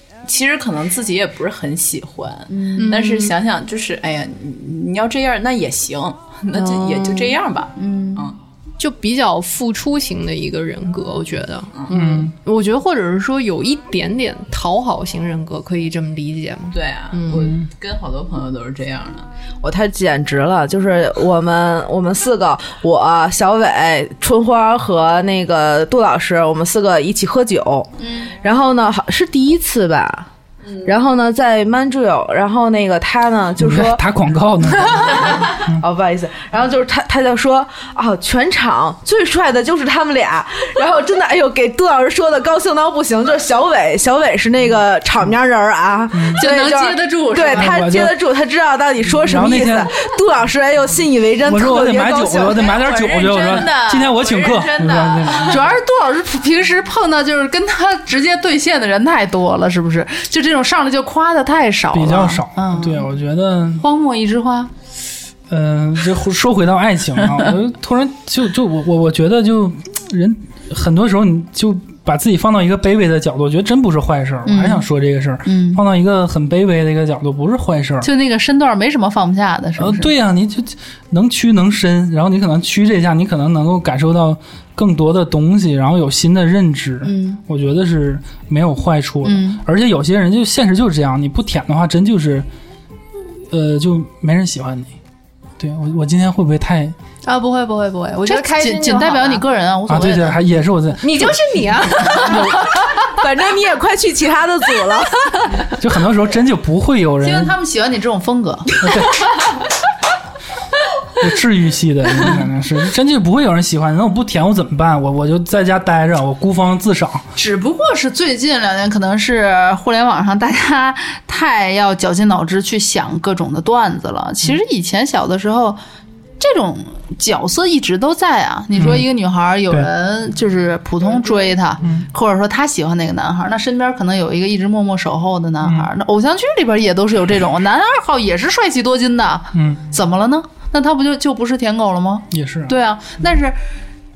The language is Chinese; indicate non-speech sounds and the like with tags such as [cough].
其实可能自己也不是很喜欢，嗯但是想想就是，哎呀，你你要这样那也行， [laughs] 那就、哦也就这样吧。嗯就比较付出型的一个人格，我觉得，嗯，我觉得或者是说有一点点讨好型人格，可以这么理解吗？对啊，我跟好多朋友都是这样的。我太简直了！就是我们我们四个，我小伟、春花和那个杜老师，我们四个一起喝酒。嗯，然后呢，好是第一次吧。嗯然后呢，在 Manju，然后那个他呢就说，打广告呢，哦，不好意思，然后就是他，他就说啊，全场最帅的就是他们俩，然后真的，哎呦，给杜老师说的高兴到 [laughs] 不行，就是小伟，小伟是那个场面人儿啊，所以嗯能就是接得住是对吧我他就接得住，他知道到底说什么意然后那思天。杜老师哎呦信以为真，我说我特得别买酒，高兴我。得买点酒去。我我认说真的今天我请客，我认真的我说主要是杜老师平时碰到就是跟他直接对线的人太多了，是不是？就这种上来就夸的太少了，比较少嗯，。对，我觉得荒漠一枝花，嗯，这回说回到爱情啊，我就突然就就我我我觉得就人很多时候你就把自己放到一个卑微的角度，我觉得真不是坏事儿。我还想说这个事儿，嗯放到一个很卑微的一个角度，不是坏事儿。就那个身段没什么放不下的，是然不后是？嗯对呀、你就能屈能伸，然后你可能屈这一下，你可能能够感受到更多的东西，然后有新的认知。嗯，我觉得是没有坏处的。嗯而且有些人就现实就是这样，你不舔的话，真就是，呃，就没人喜欢你。对我，我今天会不会太啊，不会不会不会，我觉得这开心仅就仅好代表了你，个人啊，无所啊？谓对对，的。还也是我在，你就是你啊， [laughs] 反正你也快去其他的组了，就很多时候真就不会有因为人他们喜欢你这种风格，有治愈系的，你可能 [laughs] 是真就不会有人喜欢。那我不舔我怎么办？我我就在家待着，我孤芳自赏。只不过是最近两年可能是互联网上大家 [laughs] 太要绞尽脑汁去想各种的段子了。其嗯实以前小的时候。这种角色一直都在啊！你说一个女孩儿嗯有对嗯人就是普通追她，或者说她喜欢哪个男孩儿，那身边可能有一个一直默默守候的男嗯孩儿。那偶像剧里边也都是有这种男二号，也是帅气多金的，嗯，怎么了呢？那他不就就不是舔狗了吗？也是啊。对啊，但是